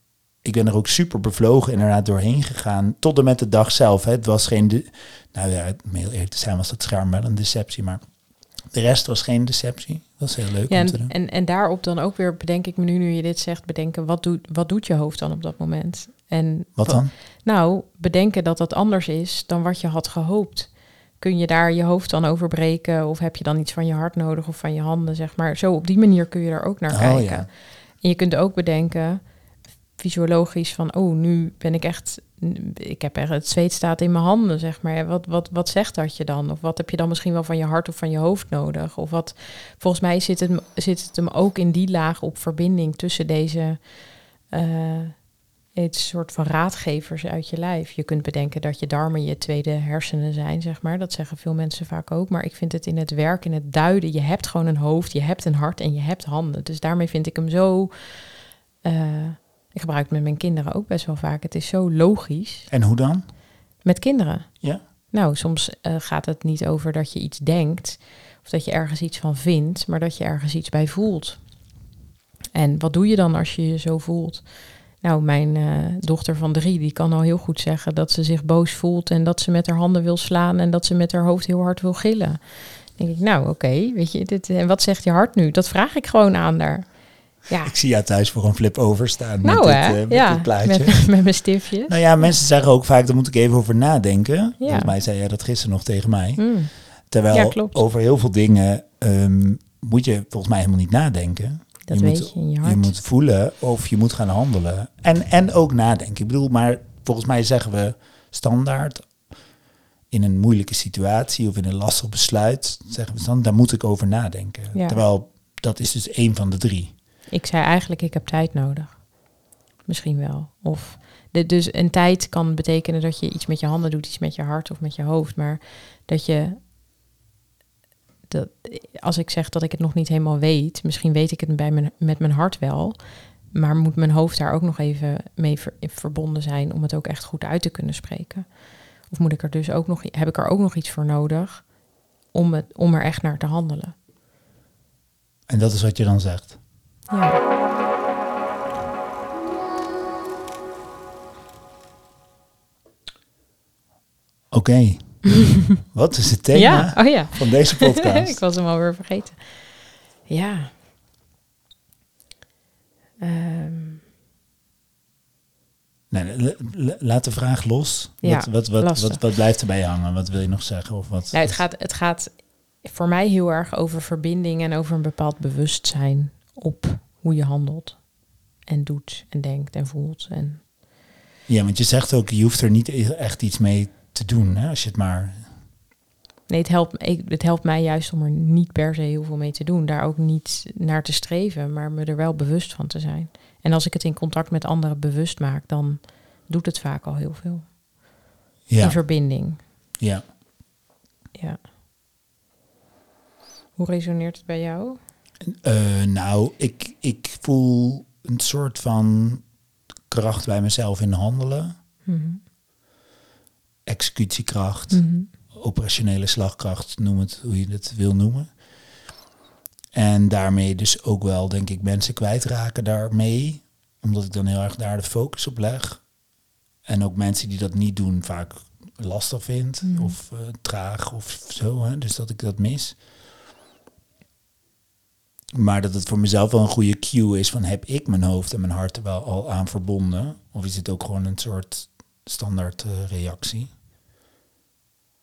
ik ben er ook super bevlogen inderdaad doorheen gegaan. Tot en met de dag zelf. Hè. Het was geen... De, nou ja, heel eerlijk te zijn was dat scherm wel een deceptie. Maar de rest was geen deceptie. Dat is heel leuk ja, om te doen. En, en daarop dan ook weer bedenk ik me nu, nu je dit zegt, bedenken wat doet, wat doet je hoofd dan op dat moment? En wat dan? Nou, bedenken dat dat anders is dan wat je had gehoopt. Kun je daar je hoofd dan over breken? Of heb je dan iets van je hart nodig of van je handen, zeg maar? Zo op die manier kun je daar ook naar oh, kijken. Ja. En je kunt ook bedenken, fysiologisch van, oh, nu ben ik echt, ik heb er, het zweet staat in mijn handen, zeg maar. Wat, wat, wat zegt dat je dan? Of wat heb je dan misschien wel van je hart of van je hoofd nodig? Of wat, volgens mij zit het, zit het hem ook in die laag op verbinding tussen deze, uh, het soort van raadgevers uit je lijf. Je kunt bedenken dat je darmen je tweede hersenen zijn, zeg maar. Dat zeggen veel mensen vaak ook. Maar ik vind het in het werk, in het duiden, je hebt gewoon een hoofd, je hebt een hart en je hebt handen. Dus daarmee vind ik hem zo... Uh, ik gebruik het met mijn kinderen ook best wel vaak. Het is zo logisch. En hoe dan? Met kinderen. Ja. Nou, soms uh, gaat het niet over dat je iets denkt of dat je ergens iets van vindt, maar dat je ergens iets bij voelt. En wat doe je dan als je je zo voelt? Nou, mijn uh, dochter van drie, die kan al heel goed zeggen dat ze zich boos voelt en dat ze met haar handen wil slaan en dat ze met haar hoofd heel hard wil gillen. Dan denk ik, nou oké, weet je, dit, en wat zegt je hart nu? Dat vraag ik gewoon aan haar. Ja. Ik zie jou thuis voor een flip-over staan nou, met, dit, uh, met ja, dit plaatje. Met, met mijn stiftje. Nou ja, mensen zeggen ook vaak, daar moet ik even over nadenken. Ja. Volgens mij zei jij dat gisteren nog tegen mij. Mm. Terwijl ja, over heel veel dingen um, moet je volgens mij helemaal niet nadenken. Dat je weet moet, je in je hart. Je moet voelen of je moet gaan handelen. En, en ook nadenken. Ik bedoel, maar volgens mij zeggen we standaard in een moeilijke situatie of in een lastig besluit, zeggen we dan, daar moet ik over nadenken. Terwijl dat is dus één van de drie. Ik zei eigenlijk, ik heb tijd nodig. Misschien wel. Of dus een tijd kan betekenen dat je iets met je handen doet, iets met je hart of met je hoofd. Maar dat je, dat, als ik zeg dat ik het nog niet helemaal weet, misschien weet ik het bij mijn, met mijn hart wel. Maar moet mijn hoofd daar ook nog even mee verbonden zijn om het ook echt goed uit te kunnen spreken? Of moet ik er dus ook nog, heb ik er ook nog iets voor nodig om, het, om er echt naar te handelen. En dat is wat je dan zegt. Ja. Oké. wat is het thema Ja, oh ja. van deze podcast? ik was hem alweer vergeten. Ja. Ehm, Nee, laat de vraag los. Ja, wat, wat, wat, wat, wat blijft erbij hangen? Wat wil je nog zeggen? Of wat, nou, het, gaat, het gaat voor mij heel erg over verbinding en over een bepaald bewustzijn op hoe je handelt. En doet en denkt en voelt. En Ja, want je zegt ook, je hoeft er niet e- echt iets mee te doen. Hè? Als je het maar... nee, het helpt, ik, het helpt mij juist om er niet per se heel veel mee te doen. Daar ook niet naar te streven, maar me er wel bewust van te zijn. En als ik het in contact met anderen bewust maak, dan doet het vaak al heel veel. Ja, In verbinding. ja. Ja. Hoe resoneert het bij jou? Eh, nou, ik, ik voel een soort van kracht bij mezelf in handelen. Mhm. Executiekracht, Mhm. operationele slagkracht, noem het hoe je het wil noemen. En daarmee dus ook wel, denk ik, mensen kwijtraken daarmee. Omdat ik dan heel erg daar de focus op leg. En ook mensen die dat niet doen vaak lastig vind. Mhm. Of eh, traag of zo. Hè? Dus dat ik dat mis. Maar dat het voor mezelf wel een goede cue is van heb ik mijn hoofd en mijn hart er wel al aan verbonden? Of is het ook gewoon een soort standaard eh, reactie?